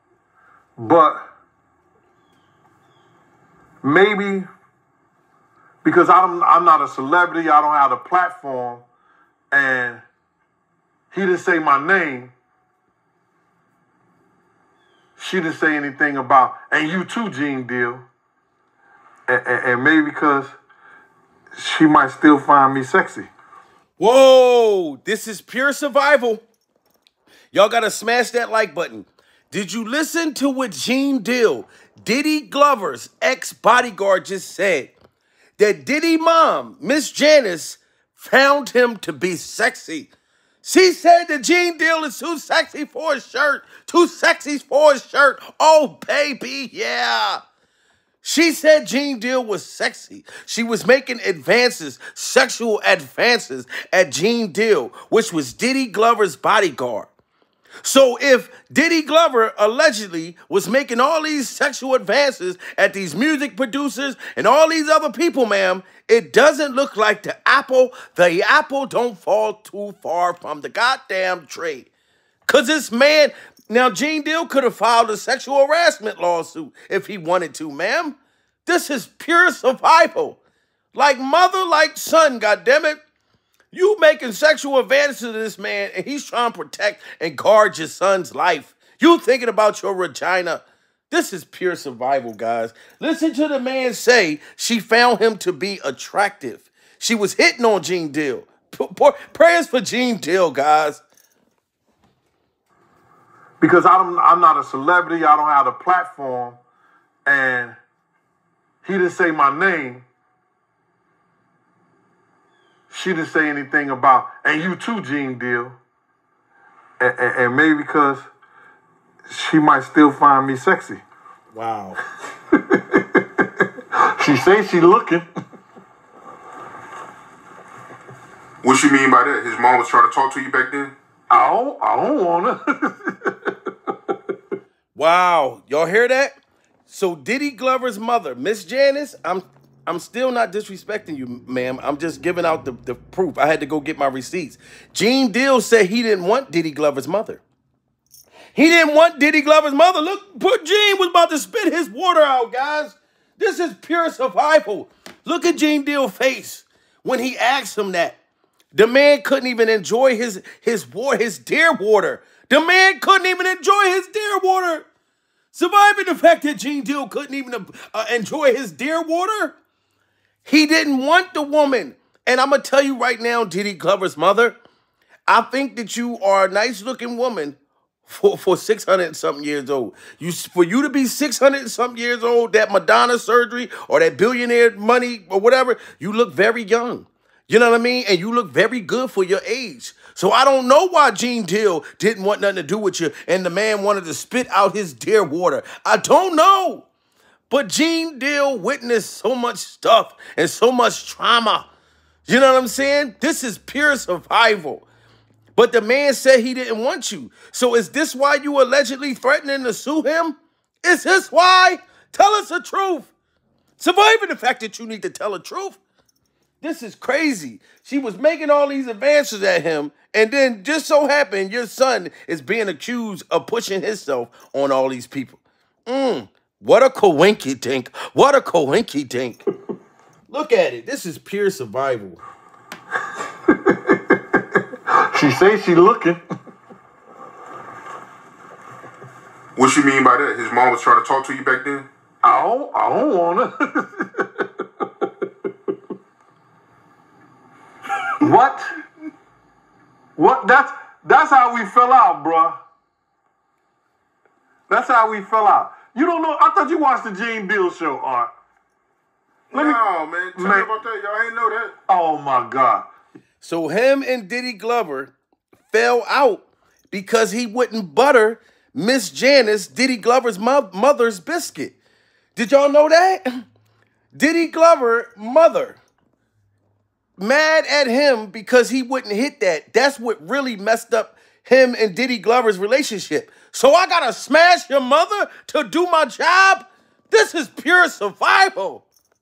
But maybe because I'm I'm not a celebrity, I don't have a platform, and he didn't say my name. She didn't say anything about, and you too, Gene Deal. And, and, and maybe because she might still find me sexy. Whoa, this is pure survival. Y'all got to smash that like button. Did you listen to what Gene Deal, Diddy Glover's ex-bodyguard just said? That Diddy mom, Miss Janice, found him to be sexy. She said that Gene Deal is too sexy for his shirt. Too sexy for his shirt. Oh, baby, yeah. She said Gene Deal was sexy. She was making advances, sexual advances at Gene Deal, which was Diddy Glover's bodyguard. So if Diddy Glover allegedly was making all these sexual advances at these music producers and all these other people, ma'am, it doesn't look like the apple, the apple don't fall too far from the goddamn tree. Cause this man, now, Gene Deal could have filed a sexual harassment lawsuit if he wanted to, ma'am. This is pure survival. Like mother, like son, goddammit. You making sexual advances to this man, and he's trying to protect and guard your son's life. You thinking about your Regina. This is pure survival, guys. Listen to the man say she found him to be attractive. She was hitting on Gene Deal. Prayers for Gene Deal, guys because I'm I'm not a celebrity. I don't have a platform, and he didn't say my name. She didn't say anything about and you too, Gene Deal. And, and, and maybe because she might still find me sexy. Wow. she say she looking. What you mean by that? His mom was trying to talk to you back then? I don't I don't wanna. Wow, y'all hear that? So Diddy Glover's mother, Miss Janice, I'm I'm still not disrespecting you, ma'am. I'm just giving out the, the proof. I had to go get my receipts. Gene Deal said he didn't want Diddy Glover's mother. He didn't want Diddy Glover's mother. Look, poor Gene was about to spit his water out, guys. This is pure survival. Look at Gene Deal's face when he asked him that. The man couldn't even enjoy his his war, his dear water. The man couldn't even enjoy his deer water. Surviving the fact that Gene Deal couldn't even uh, enjoy his deer water. He didn't want the woman. And I'm going to tell you right now, Diddy Glover's mother, I think that you are a nice looking woman for, for 600 something years old. You For you to be 600 something years old, that Madonna surgery or that billionaire money or whatever, you look very young. You know what I mean? And you look very good for your age. So I don't know why Gene Deal didn't want nothing to do with you and the man wanted to spit out his dear water. I don't know. But Gene Deal witnessed so much stuff and so much trauma. You know what I'm saying? This is pure survival. But the man said he didn't want you. So is this why you allegedly threatening to sue him? Is this why? Tell us the truth. Surviving the fact that you need to tell the truth. This is crazy. She was making all these advances at him, and then just so happened your son is being accused of pushing himself on all these people. Mm, what a coinky dink. What a coinky dink. Look at it. This is pure survival. She says she looking. What you mean by that? His mom was trying to talk to you back then? I don't, I don't wanna. what? What? That's that's how we fell out, bruh. That's how we fell out. You don't know? I thought you watched the Gene Deal show, Art. Let me- no, man. Tell Man. me about that. Y'all ain't know that. Oh my God. So him and Diddy Glover fell out because he wouldn't butter Miss Janice, Diddy Glover's mo- mother's biscuit. Did y'all know that? Diddy Glover mother mad at him because he wouldn't hit that. That's what really messed up him and Diddy Glover's relationship. So I gotta smash your mother to do my job? This is pure survival.